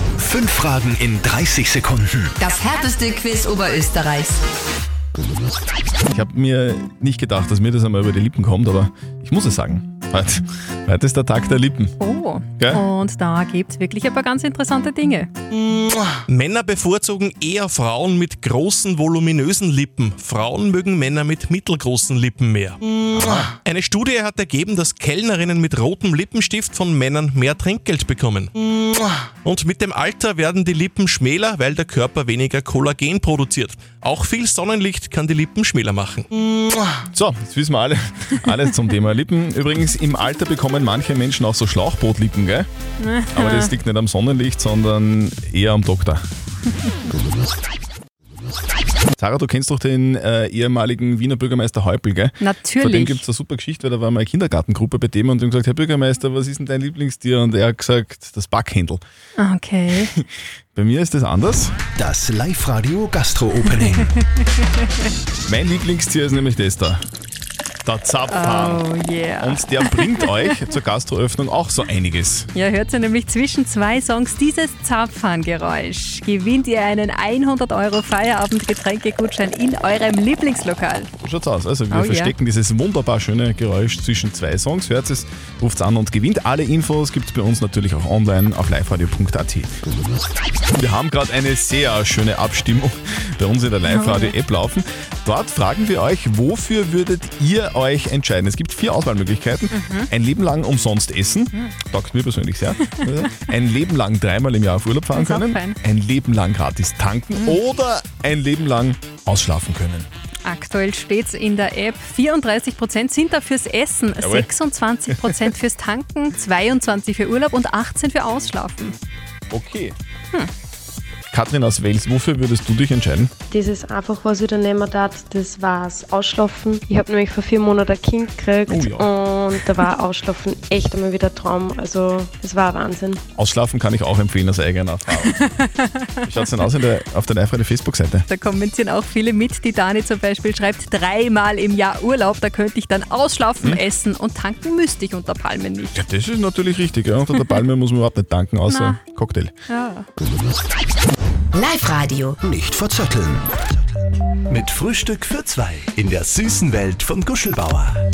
Fünf Fragen in 30 Sekunden. Das härteste Quiz Oberösterreichs. Ich habe mir nicht gedacht, dass mir das einmal über die Lippen kommt, aber ich muss es sagen. Heute, heute ist der Tag der Lippen. Oh, Gell? und da gibt's wirklich ein paar ganz interessante Dinge. Männer bevorzugen eher Frauen mit großen, voluminösen Lippen. Frauen mögen Männer mit mittelgroßen Lippen mehr. Eine Studie hat ergeben, dass Kellnerinnen mit rotem Lippenstift von Männern mehr Trinkgeld bekommen. Und mit dem Alter werden die Lippen schmäler, weil der Körper weniger Kollagen produziert. Auch viel Sonnenlicht kann die Lippen schmäler machen. So, jetzt wissen wir alle alles zum Thema Lippen. Übrigens, im Alter bekommen manche Menschen auch so Schlauchbootlippen, gell? Aber das liegt nicht am Sonnenlicht, sondern eher am Doktor. Sarah, du kennst doch den äh, ehemaligen Wiener Bürgermeister Häupl, gell? Von dem Natürlich. gibt es eine super Geschichte, weil da war mal eine Kindergartengruppe bei dem und die haben gesagt, Herr Bürgermeister, was ist denn dein Lieblingstier? Und er hat gesagt, das Backhändel. Okay. Bei mir ist das anders. Das Live-Radio Gastro-Opening. Mein Lieblingstier ist nämlich das da. Der Zapfhahn. Oh yeah. Und der bringt euch zur Gastroöffnung auch so einiges. Ja, hört ihr nämlich zwischen zwei Songs dieses Zapfhahn-Geräusch, gewinnt ihr einen 100 Euro Feierabendgetränkegutschein in eurem Lieblingslokal. So schaut's aus. Also wir Oh ja. verstecken dieses wunderbar schöne Geräusch zwischen zwei Songs. Hört es, ruft's an und gewinnt. Alle Infos gibt's bei uns natürlich auch online auf liveradio.at. Wir haben gerade eine sehr schöne Abstimmung bei uns in der Live-Radio-App laufen. Dort fragen wir euch, wofür würdet ihr euch entscheiden? Es gibt vier Auswahlmöglichkeiten. Mhm. Ein Leben lang umsonst essen, taugt mir persönlich sehr. ein Leben lang dreimal im Jahr auf Urlaub fahren Ist auch können. fein. Mhm. Ein Leben lang gratis tanken oder ein Leben lang ausschlafen können. Aktuell steht's in der App. 34% sind da fürs Essen, Jawohl. 26% fürs Tanken, 22% für Urlaub und 18% für Ausschlafen. Okay. Katrin aus Wales, wofür würdest du dich entscheiden? Das ist einfach, was ich da nehmen darf, das war's. Ausschlafen. Ich habe nämlich vor vier Monaten ein Kind gekriegt Oh ja. und da war Ausschlafen echt einmal wieder ein Traum. Also, das war ein Wahnsinn. Ausschlafen kann ich auch empfehlen aus eigener Erfahrung. Wie schaut's denn aus in der, auf der live Facebook-Seite? Da kommentieren auch viele mit. Die Dani zum Beispiel schreibt, dreimal im Jahr Urlaub, da könnte ich dann ausschlafen, Hm? essen und tanken müsste ich unter Palmen nicht. Ja, das ist natürlich richtig. Ja. Unter der Palme muss man überhaupt nicht danken, außer Na. Cocktail. Ja. Live-Radio. Nicht verzetteln. Mit Frühstück für zwei. In der süßen Welt von Guschelbauer.